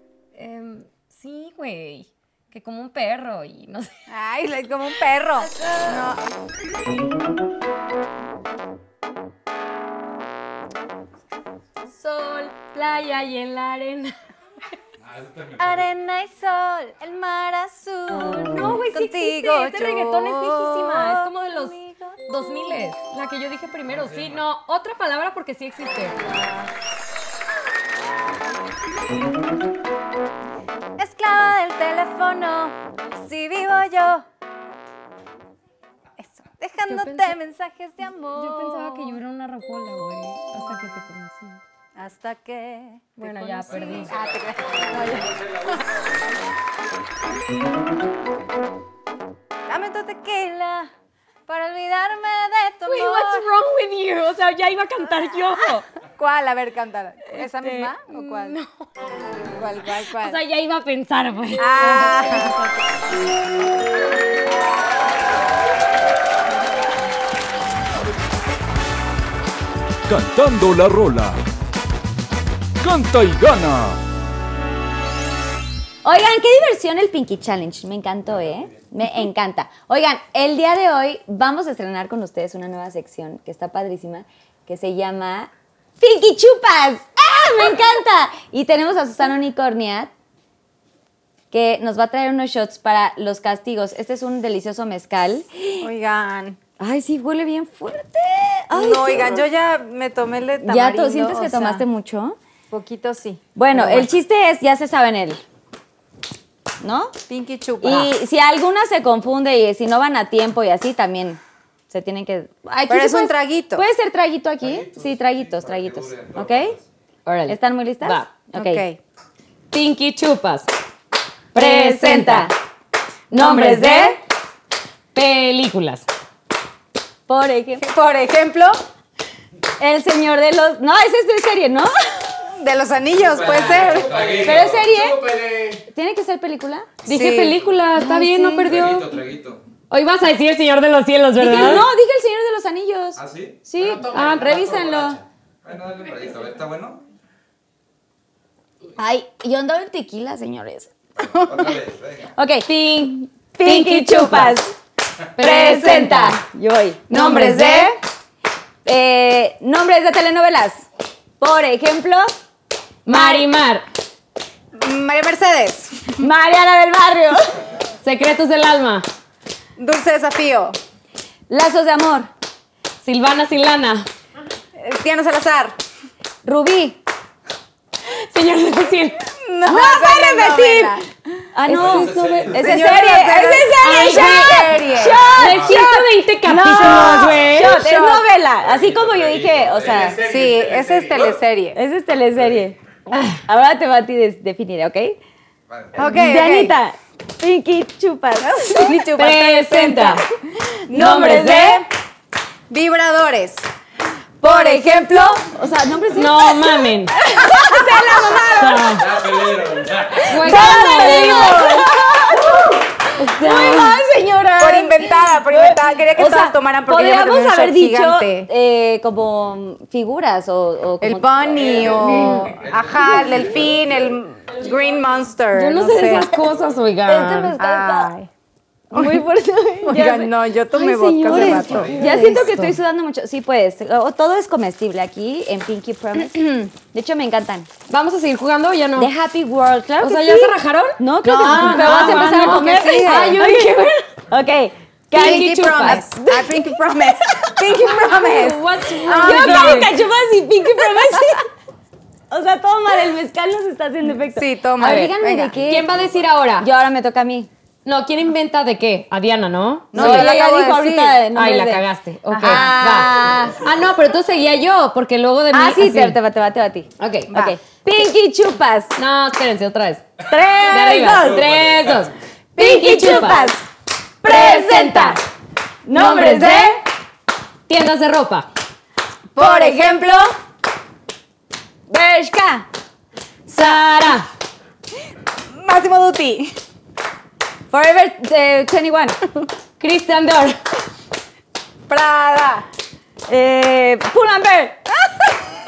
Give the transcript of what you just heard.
Em, sí, güey. Que como un perro y no sé. Ay, es como un perro. No. Sol, playa y en la arena. Arena y sol, el mar azul. No, güey, sí existe. Contigo Este reggaetón es viejísima. Es como de los conmigo 2000 La que yo dije primero. Sí, no. Otra palabra porque sí existe. Esclava del teléfono, así vivo yo. Eso, dejándote pensé- mensajes de amor. Yo pensaba que yo era una rocola, güey. Hasta que te conocí. Hasta que. Bueno, ya perdí. Ah, te creas. No, ya. Dame tu tequila para olvidarme de tu Wait, amor. what's wrong with you? O sea, ya iba a cantar yo. ¿Cuál? A ver, cántala. ¿Esa Este, misma o cuál? no. ¿Cuál, cuál, cuál? O sea, ya iba a pensar, güey. ah. Cantando la rola. Canta y gana. Oigan, qué diversión el Pinky Challenge. Me encantó, ¿eh? Me encanta. Oigan, el día de hoy vamos a estrenar con ustedes una nueva sección que está padrísima, que se llama Pinky Chupas. ¡Ah! ¡Me encanta! Y tenemos a Susana Unicornia, que nos va a traer unos shots para los castigos. Este es un delicioso mezcal. Oigan. Ay, sí, huele bien fuerte. Ay, no, oigan, yo ya me tomé el de tamarindo. ¿Ya tú sientes o que sea, tomaste mucho? Poquito sí. Bueno, el chiste es, ya se saben él. ¿No? Pinky chupa. Y si alguna se confunde y si no van a tiempo y así también se tienen que. Aquí Pero sí es un traguito. ¿Puede ser traguito aquí? Sí, traguitos, traguitos. ¿Ok? Órale. ¿Están muy listas? Va. ok. Pinky Chupas. Presenta. Nombres de. Películas. Por ejemplo. Por ejemplo, El señor de los. No, ese es de serie, ¿no? De los anillos, puede ser. ¿Pero es serie? ¿Tiene que ser película? Dije Sí. película, está Ay, bien, sí. no perdió. Traguito, traguito. Hoy vas a decir el Señor de los Cielos, Dije, ¿verdad? no, dije el señor de los anillos. ¿Ah, sí? Sí, Bueno, toma, ah, revísenlo. Bueno, dale un traguito, a ver, ¿está bueno? Ay, yo andaba en tequila, señores. Otra vez, venga. Ok. Pin- Pinky Chupas presenta. Yo voy. Nombres de. eh, nombres de telenovelas. Por ejemplo, Marimar. María Mercedes, Mariana del Barrio. Secretos del alma. Dulce Desafío, Lazos de Amor. Silvana Silana. Diana Salazar. Rubí. Señor de los Cielos. No, ¡No puede es repetir! Ah, no. Esa es serie. Es serie. es Ay, serie. Shot. Shot. De 120 capítulos, No. güey. Shot. Es novela. Así como yo dije, o sea. Sí, esa es teleserie. Esa es teleserie. Ahora te va a ti definir, ¿ok? Vale. Ok, ok. Dianita. Pinky Chupas. Pinky Chupas Presenta. Nombres de. Vibradores. Por ejemplo. O sea, nombres de. No mamen. Ya. Güey, ¡Todas ¿cómo? perdimos! Muy mal, señora. Por inventada, por inventada. Quería que O todas sea, tomaran porque yo podríamos un haber dicho eh, como figuras o, o El como- bunny o... Ajá, el delfín, el green monster. Yo no, sé de esas cosas, Este oigan. está Ay. Muy fuerte. Ya Oigan, no, yo tomé Ay, vodka hace rato. Ya siento que estoy sudando mucho. Sí, pues, todo es comestible aquí en Pinky Promise. De hecho, me encantan. ¿Vamos a seguir jugando o ya no? The Happy World, claro O sea, sí. ¿ya se rajaron? No, claro No, que sí. Pero no, vas a empezar no, a comer. yo dije, bueno. Ok. Pinky. Promise. Ah, Pinky Promise. Pinky Promise. What's wrong Yo y Pinky Promise. o sea, todo mal. El mezcal nos está haciendo efecto. Sí, toma. A ver, A ver, díganme venga. de qué. ¿Quién va a decir ahora? Yo ahora me toca a mí. No, ¿quién inventa de qué? A Diana, ¿no? No, Sí, lo ya de dijo ahorita. de nombres Ay, la de- cagaste. Ok, Ajá. va. Ah, no, pero tú seguía yo, porque luego de mí. Ah, sí, te, te va, te va, te va a ti. Ok, Va. Ok. Pinky Chupas. No, espérense, otra vez. Tres, De arriba. dos. Tres, dos. Pinky Chupas. Presenta. Nombres de, Tiendas de ropa. por ejemplo, Bershka. Sara. Máximo Duty. Forever eh, 21. Christian Dior. Prada. Eh, Pull&Bear.